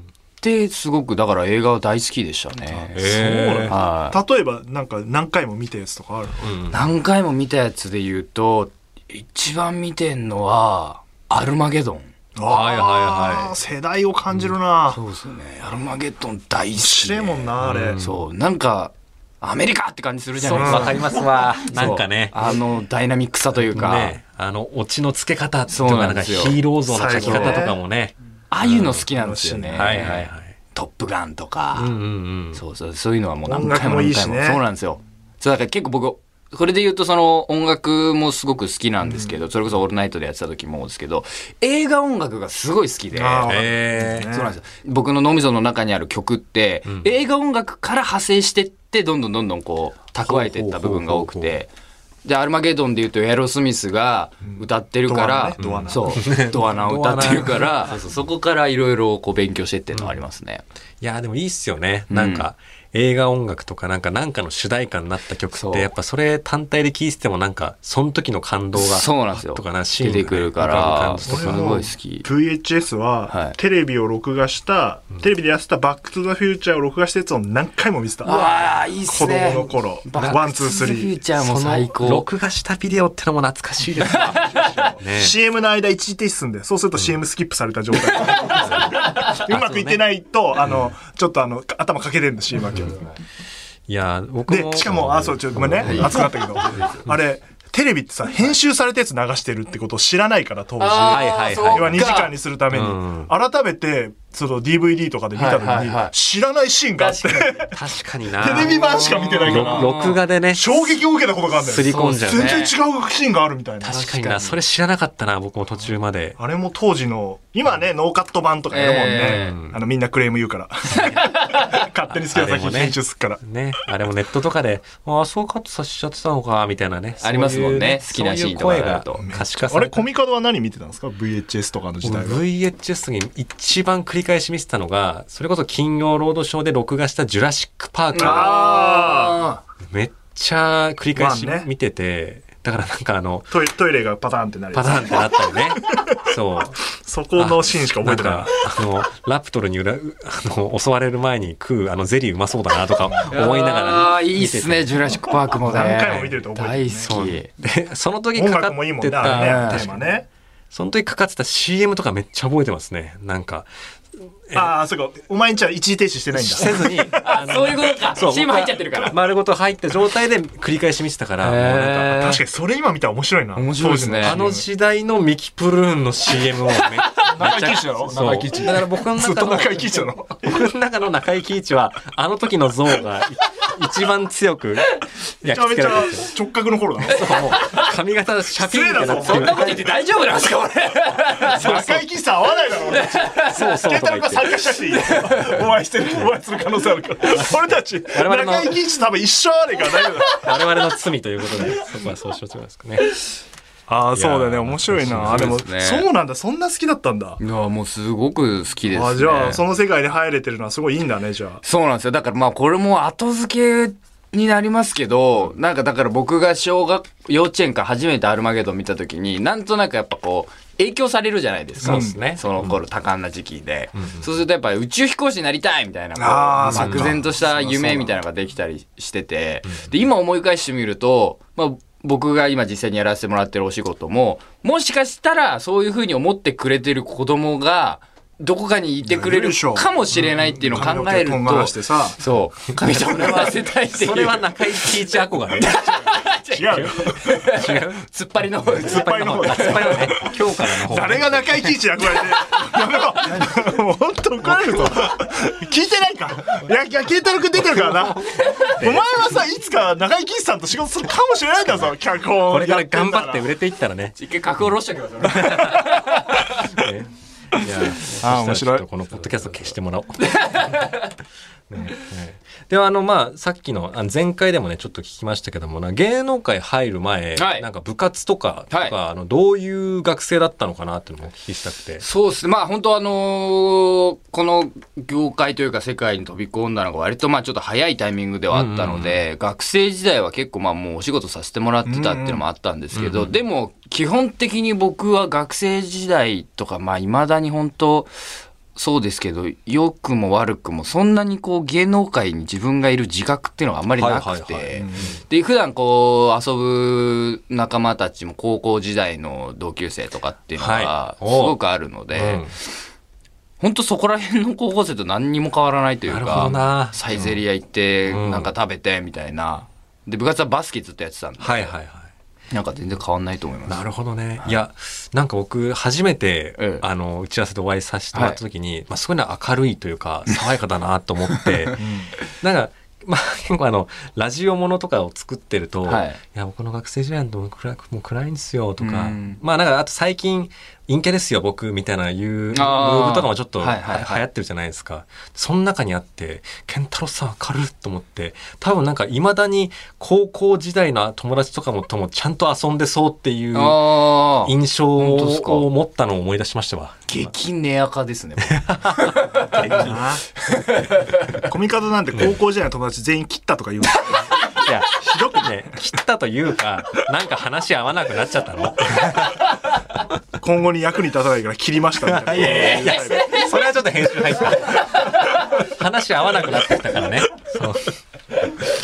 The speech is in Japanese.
て、すごく、だから映画は大好きでしたね。そうなんええだは例えばなんか何回も見たやつとかある何回も見たやつで言うと、一番見てんのは、アルマゲドン。のはいはいはいあー世代を感じるなそうですね。アルマゲドン大好き知で。れんもんなあれそう、なんか、アメリカって感じするじゃないですか。わかりますわ。なんかね。あの、ダイナミックさというか、ね、あの、オチの付け方とそうか、ななんんでかすヒよーロー像の描き方とかもね。ああいうの好きなんですよね。うんはいはいはい。トップガンとうんか、うんうん。そうそう、そういうのはもう何回音楽ももい何い回しも。ねそうなんですよ。そう、だから結構僕、これで言うとその音楽もすごく好きなんですけど、それこそオールナイトでやってた時もですけど、映画音楽がすごい好きで、あーええねそうなんですよ。僕の脳みその中にある曲って、映画音楽から派生してって、どんどんどんどんこう、蓄えてった部分が多くほうほうほて、で、アルマゲドンで言うと、エアロスミスが歌ってるから、ドアナねドそう、ドアナを歌ってるから、そうそうそこからいろいろこう勉強してっていうのはありますね。いや、でもいいっすよね。なんか、映画音楽とか、なんか、なんかの主題歌になった曲そっうて、やっぱそれ単体で聴いてても、なんか、その時の感動が、そうなんですよとかな、シーンがね出てくるか浮ぶら、感じすとごか俺いも好き。 VHS はいはテレビを録画した、テレビでやってた「バック・トゥ・ザ・フューチャー」を録画したやつを何回も見てたああ、いいっ子す供ね。の頃バックワンツーストゥザフュリーチャーも最その高。録画したビデオってのも懐かしいです わねー CM の間一時停止すんでそうすると CM スキップされた状態 うまくいってないとあのちょっとあの頭かけれるんだ CM 明けいや、僕も。でしかもあそうちょごめんね熱くなったけどあれテレビってさ編集されたやつ流してるってことを知らないから当時あはいはいはいーそうか要は2時間にするために、うん改めてその DVD とかで見た時に、はいはいはい知らないシーンがあって確かにテ な。レビ版しか見てないからろ録画でね、衝撃を受けたことがあるんだすよ、り込んじゃう全ね。然違うシーンがあるみたいな確かにな、それ知らなかったな、僕も途中まで。あれも当時の今ねノーカット版とかやるもんね、あのみんなクレーム言う から勝手に好きな作品編集すっから、ね、あれもネットとかで、ああ、そうカットさせちゃってたのか、みたいなね。ありますもんねそういう好きなシーンとかそういうが声あるとが可視化あされれたコ。ミカドは何見てたんですか VHS とかの時代は VHS に一番繰り返し見せたのが、それこそ金曜ロードショーで録画したジュラシックパークをああめっちゃ繰り返しまあね見てて、だからなんかあの、トイレトイレがパターンってなるやパつターンってなったり ね。そう。そこのシーンしか覚えてないんかあの、ラプトルにうらうあの襲われる前に食う、あの、ゼリーうまそうだなとか思いながあらあ、見てて。いいっすね、ジュラシックパークもね。何回も見てると覚えてるね大好き。で、その時音かか楽もいいっもんてねあた、れねテーマねその時かかってた CM とかめっちゃ覚えてますね。なんか、ああそうかお前んちは一時停止してないんだせ ずに、あのそういうことか。そう CM 入っちゃってるから。丸ごと入った状態で繰り返し見てたから、もうなんか確かにそれ今見たら面白いな。面白いですねあの時代のミキプルーンの CM をめっちゃ。中井貴一だろそう中井貴一だから僕のずっ中との、中井貴一だろ僕の中の中井貴一は、あの時の像がい一番強くめ焼ちゃき付めけちゃられてる。直角の頃だろそうもう髪型シャピンってなって失礼だるぞこと言って大丈夫なんですか、俺。中井貴一さん合わないだろ俺たち。そうそうケとンタロウがか言って参加したくていいよ。お会いしてる、お会いする可能性ある から。俺たち、我々の中井貴一多分一生あれ から大丈夫だ。我々の罪ということでそこはそうしようと思いますかねああ、そうだいね。やー面白いな。あ、面で白も、いですねそうなんだ。そんな好きだったんだ。いや、もうすごく好きです、ね。あじゃあ、その世界に入れてるのはすごいいいんだね、じゃそうなんですよ。だからまあこれも後付けになりますけど、なんかだから僕が小学、幼稚園から初めてアルマゲドン見た時に、なんとなくやっぱこう、影響されるじゃないですそか。うですねその頃多感な時期で。そうするとやっぱり宇宙飛行士になりたいみたいな、こうあーそっか漠然とした夢みたいなのができたりしてて、で、今思い返してみると、まあ僕が今実際にやらせてもらってるお仕事も、もしかしたらそういうふうに思ってくれてる子供が、どこかにいてくれるかもしれないっていうのをあ。考え髪の毛るとんがらしとて、さ。そう。髪と合わせたいっていう。それは中井貴一憧れ違うよ。突っ張りの方です突っ張りの方だ。やっぱりね、今日 からの方 が誰が中井貴一役割で。やめろ。もう本当怒られるぞ。聞いてないか。いや、いや、慶太郎くん出てるからな。お前はさ、いつか中井貴一さんと仕事するかもしれないんだぞ、脚本。これから頑張って売れていったらね。一回角下ろしときますよ。ねいや、あーそしたらち面白ょっといこのポッドキャスト消してもらおう。 ねねではあのまあさっきのあの前回でもねちょっと聞きましたけどもな芸能界入る前、はいなんか部活とかとか、はいあのどういう学生だったのかなっていうのもお聞きしたくて。そうですね。まあ本当あのーこの業界というか世界に飛び込んだのが割とまあちょっと早いタイミングではあったので、学生時代は結構まあもうお仕事させてもらってたっていうのもあったんですけど、でも基本的に僕は学生時代とかまあ未だに本当そうですけど、良くも悪くも、そんなにこう芸能界に自分がいる自覚っていうのがあんまりなくて、はいはいはいで、普段こう遊ぶ仲間たちも高校時代の同級生とかっていうのはいがすおごくあるので、うん本当そこら辺の高校生と何にも変わらないというなるほどなか、サイゼリア行って、うんなんか食べて、みたいな。で、部活はバスケずっとやってたんで、はいはいはい。なんか全然変わんないと思います。なるほどね。いや、なんか僕、初めて、ええあの、打ち合わせでお会いさせてもらった時に、まあ、すごいな明るいという か、爽やかだなと思って、なんか、まあ、結構あの、ラジオものとかを作ってると、はいい、や、僕の学生時代のも暗くもう暗いんですよ、とかうん、まあ、なんか、あと最近、陰キャですよ、僕、みたいないう、ムあーーブとかもちょっと、はいはいはい流行ってるじゃないですか。その中にあって、健太郎さん明るいと思って、多分なんか、未だに高校時代の友達とかも、ともちゃんと遊んでそうっていう、ああ。印象本当ですかを持ったのを思い出しましたわ。激ネア化ですね。 コミカドなんて高校時代の友達全員切ったとか言うんだよいや、ひどくね、切ったというか、なんか話合わなくなっちゃったの。今後に役に立たないから切りましたみたいな。いや、それはちょっと編集入った。話合わなくなってきたからね。そう。